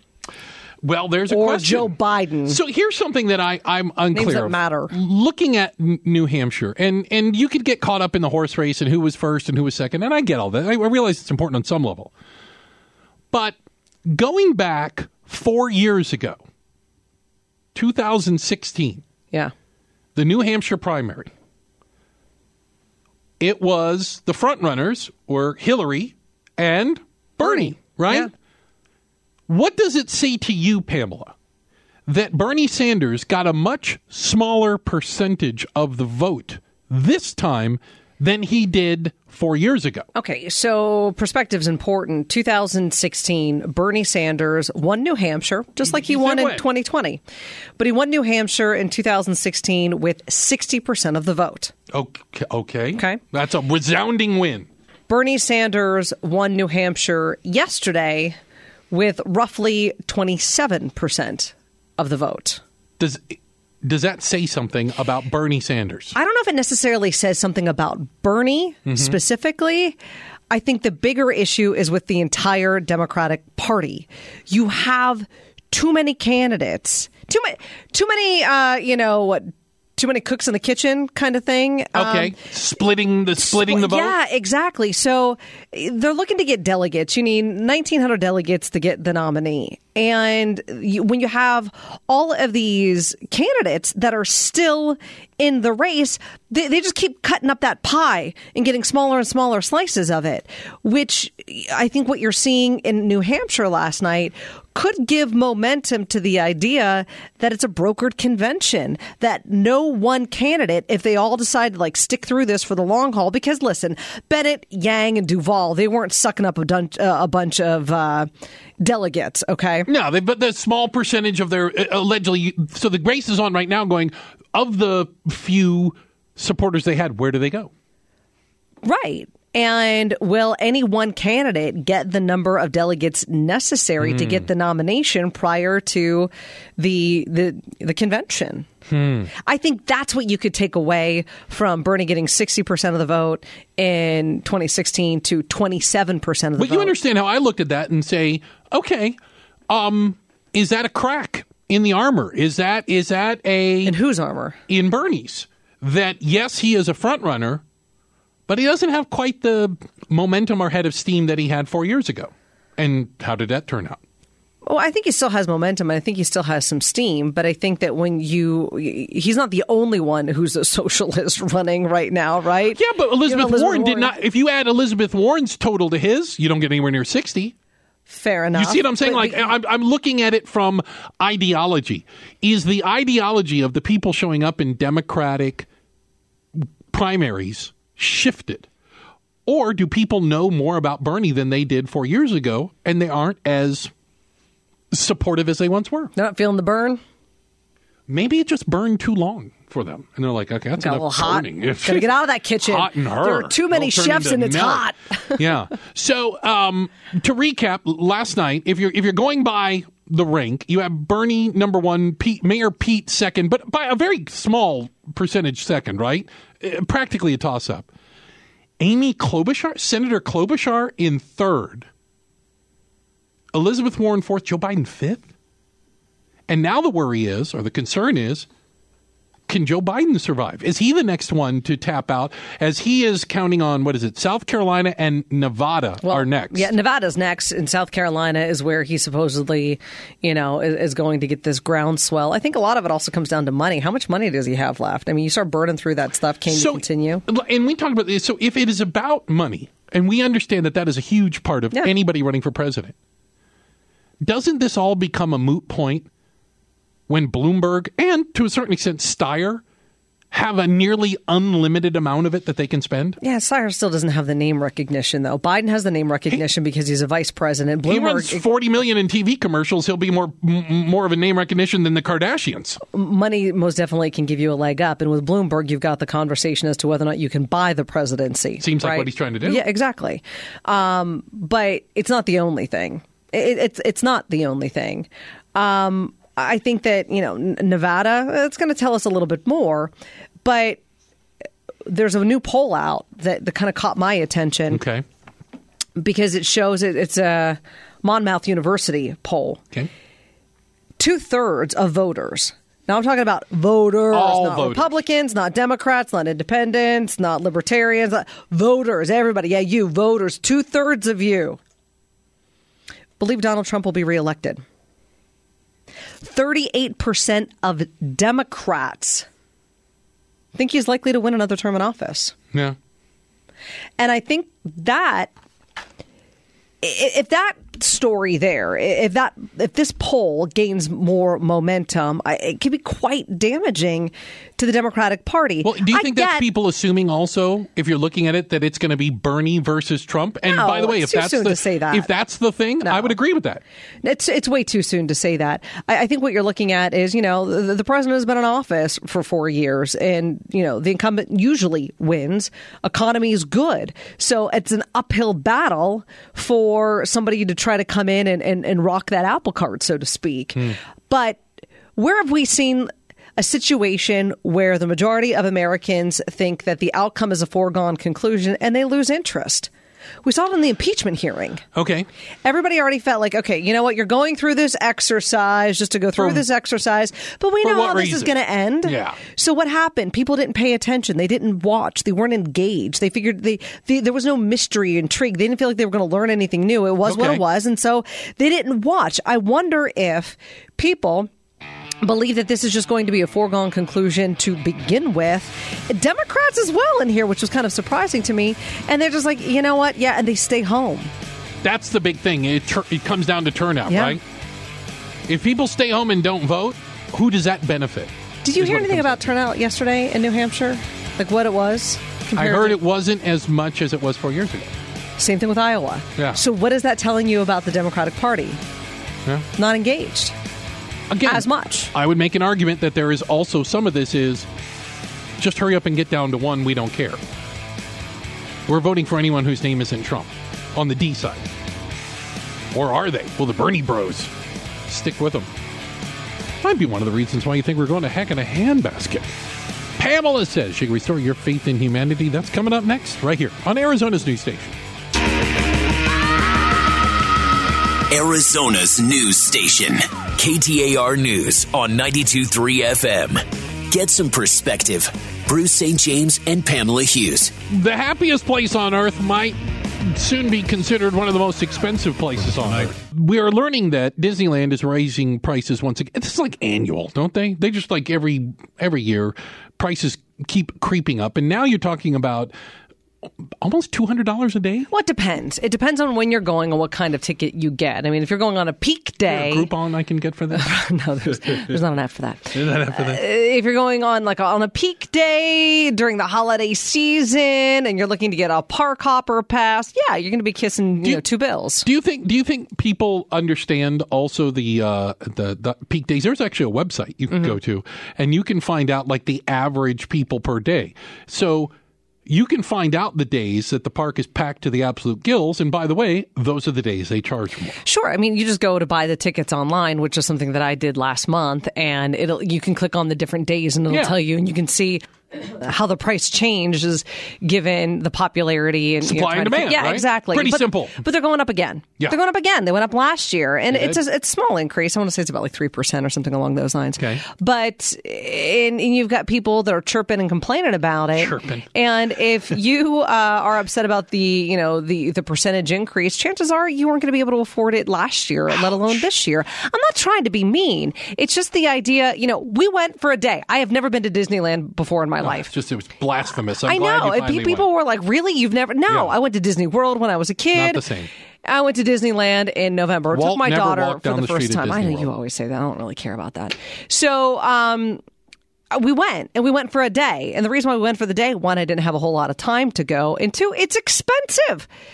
Well, there's a or question. Joe Biden. So here's something that I, I'm unclear that of. matter. Looking at New Hampshire, and, and you could get caught up in the horse race and who was first and who was second, and I get all that. I, I realize it's important on some level. But going back four years ago, 2016, yeah. the New Hampshire primary, it was the front runners were Hillary and Bernie, Bernie, right? yeah. What does it say to you, Pamela, that Bernie Sanders got a much smaller percentage of the vote this time than he did four years ago? Okay, so perspective's important. 2016, Bernie Sanders won New Hampshire, just like he won in 2020. But he won New Hampshire in 2016 with 60% of the vote. Okay, okay, Okay. that's a resounding win. Bernie Sanders won New Hampshire yesterday with roughly 27% of the vote. Does does that say something about Bernie Sanders? I don't know if it necessarily says something about Bernie Mm-hmm. specifically. I think the bigger issue is with the entire Democratic Party. You have too many candidates, too many, too many, uh, you know, what, too many cooks in the kitchen kind of thing. Okay, Um, splitting the splitting the vote. yeah, exactly. So they're looking to get delegates. You need 1,900 delegates to get the nominee. And you, when you have all of these candidates that are still in the race, they, they just keep cutting up that pie and getting smaller and smaller slices of it, which I think what you're seeing in New Hampshire last night could give momentum to the idea that it's a brokered convention, that no one candidate, if they all decide to like stick through this for the long haul, because listen, Bennet, Yang, and Deval, they weren't sucking up a, dun- uh, a bunch of uh, delegates, okay? No, they, but the small percentage of their uh, allegedly. So the race is on right now. Going of the few supporters they had, where do they go? Right. And will any one candidate get the number of delegates necessary to get the nomination prior to the the the convention? I think that's what you could take away from Bernie getting 60% of the vote in 2016 to 27% of the But vote. you understand how I looked at that and say, okay, um, is that a crack in the armor? Is that is that a in whose armor? in Bernie's that yes, he is a front runner, but he doesn't have quite the momentum or head of steam that he had four years ago. And how did that turn out? Well, I think he still has momentum and I think he still has some steam, but I think that when you he's not the only one who's a socialist running right now, right? Yeah, but Elizabeth, Elizabeth Warren, did not. If you add Elizabeth Warren's total to his, you don't get anywhere near sixty. Fair enough. You see what I'm saying? But Like I'm, I'm looking at it from ideology. Is the ideology of the people showing up in Democratic primaries shifted? Or do people know more about Bernie than they did four years ago and they aren't as supportive as they once were? they're not feeling the burn. Maybe it just burned too long for them. And they're like, okay, that's Got a enough hot. burning. Gotta get out of that kitchen. Hot in her. There are too many It'll chefs and it's milk. hot. yeah. So um, to recap, last night, if you're if you're going by the rink, you have Bernie number one, Pete, Mayor Pete second, but by a very small percentage second, right? Uh, practically a toss up. Amy Klobuchar, Senator Klobuchar in third. Elizabeth Warren fourth, Joe Biden fifth. And now the worry is, or the concern is, can Joe Biden survive? Is he the next one to tap out? As he is counting on what is it? South Carolina and Nevada are next. Yeah, Nevada's next, and South Carolina is where he supposedly, you know, is, is going to get this groundswell. I think a lot of it also comes down to money. How much money does he have left? I mean, you start burning through that stuff. Can you continue? And we talked about this. So if it is about money, and we understand that that is a huge part of Yeah. anybody running for president, doesn't this all become a moot point when Bloomberg and to a certain extent Steyer have a nearly unlimited amount of it that they can spend? Yeah, Steyer still doesn't have the name recognition though. Biden has the name recognition because he's a vice president. He runs forty million in TV commercials. He'll be more m- more of a name recognition than the Kardashians. money most definitely can give you a leg up. And with Bloomberg, you've got the conversation as to whether or not you can buy the presidency. Seems like what he's trying to do. Yeah, exactly. Um, but it's not the only thing. It, it's it's not the only thing. Um, I think that you know Nevada. It's going to tell us a little bit more, but there's a new poll out that, that kind of caught my attention Okay. because it shows it, it's a Monmouth University poll Okay. two thirds of voters. Now I'm talking about voters, All not voters. Republicans, not Democrats, not Independents, not Libertarians, not- voters. Everybody, yeah, you voters. Two thirds of you believe Donald Trump will be reelected. Thirty-eight percent of Democrats think he's likely to win another term in office. Yeah. And I think that if that story there, if that if this poll gains more momentum, it could be quite damaging to the Democratic Party. Well, do you I think that's people assuming also, if you're looking at it, that it's going to be Bernie versus Trump? And No, by the way, if that's the that. if that's the thing, I would agree with that. It's it's way too soon to say that. I, I think what you're looking at is, you know, the, the president has been in office for four years, and you know the incumbent usually wins. Economy is good, so it's an uphill battle for somebody to try to come in and, and, and rock that apple cart, so to speak. Hmm. But where have we seen? A situation where the majority of Americans think that the outcome is a foregone conclusion and they lose interest. We saw it in the impeachment hearing. Okay. Everybody already felt like, okay, you know what? You're going through this exercise just to go through For- this exercise, but we know how this is going to end. Yeah. So what happened? People didn't pay attention. They didn't watch. They weren't engaged. They figured they, they there was no mystery, intrigue. They didn't feel like they were going to learn anything new. It was what it was, and so they didn't watch. I wonder if people believe that this is just going to be a foregone conclusion to begin with. Democrats as well in here, which was kind of surprising to me. And they're just like, you know what? Yeah, and they stay home. That's the big thing. It, tur- it comes down to turnout, Yeah. right? If people stay home and don't vote, who does that benefit? Did you hear anything about turnout yesterday in New Hampshire? Like what it was? I heard to- it wasn't as much as it was four years ago. Same thing with Iowa. Yeah. So what is that telling you about the Democratic Party? Yeah. Not engaged Again, as much. I would make an argument that there is also some of this is just hurry up and get down to one. We don't care. We're voting for anyone whose name isn't Trump on the D side. Or are they? Well, the Bernie Bros. Stick with them. Might be one of the reasons why you think we're going to heck in a handbasket. Pamela says she can restore your faith in humanity. That's coming up next, right here on Arizona's news station. Arizona's news station. KTAR News on 92.3 FM. Get some perspective. Bruce St. James and Pamela Hughes. The happiest place on earth might soon be considered one of the most expensive places on earth. We are learning that Disneyland is raising prices once again. It's like annual, don't they? They just like every every year prices keep creeping up and now you're talking about almost $200 a day. Well, it depends. It depends on when you're going and what kind of ticket you get. I mean, if you're going on a peak day, A Groupon I can get for that. no, there's, there's not an app for that. Is that after that? if you're going on like on a peak day during the holiday season and you're looking to get a park hopper pass, yeah, you're going to be kissing you, you- know two bills. Do you think? Do you think people understand also the uh, the the peak days? There's actually a website you can go to, and you can find out like the average people per day. So you can find out the days that the park is packed to the absolute gills. And by the way, those are the days they charge more. Sure. I mean, you just go to buy the tickets online, which is something that I did last month, and it'll you can click on the different days and it'll Yeah. tell you, and you can see how the price changes given the popularity and you know, Supply and trying to- demand, Yeah, right? exactly. Pretty But- simple. But they're going up again. Yeah. They're going up again. They went up last year, and it's a, it's a small increase. I want to say it's about like three percent or something along those lines. Okay. But and, and you've got people that are chirping and complaining about it. Chirping. And if you uh, are upset about the you know the the percentage increase, chances are you weren't going to be able to afford it last year, let alone this year. I'm not trying to be mean. It's just the idea. You know, we went for a day. I have never been to Disneyland before in my It's life. just it was blasphemous. I'm I know. you And finally pe- people went. were like, "Really? You've never?" No, Yeah. I went to Disney World when I was a kid. Not the same. I went to Disneyland in November. Walt Took my daughter for the the first time. I know you always say that. I don't really care about that. So, um, Uh, we went and we went for a day. And the reason why we went for the day, one, I didn't have a whole lot of time to go, and two, it's expensive.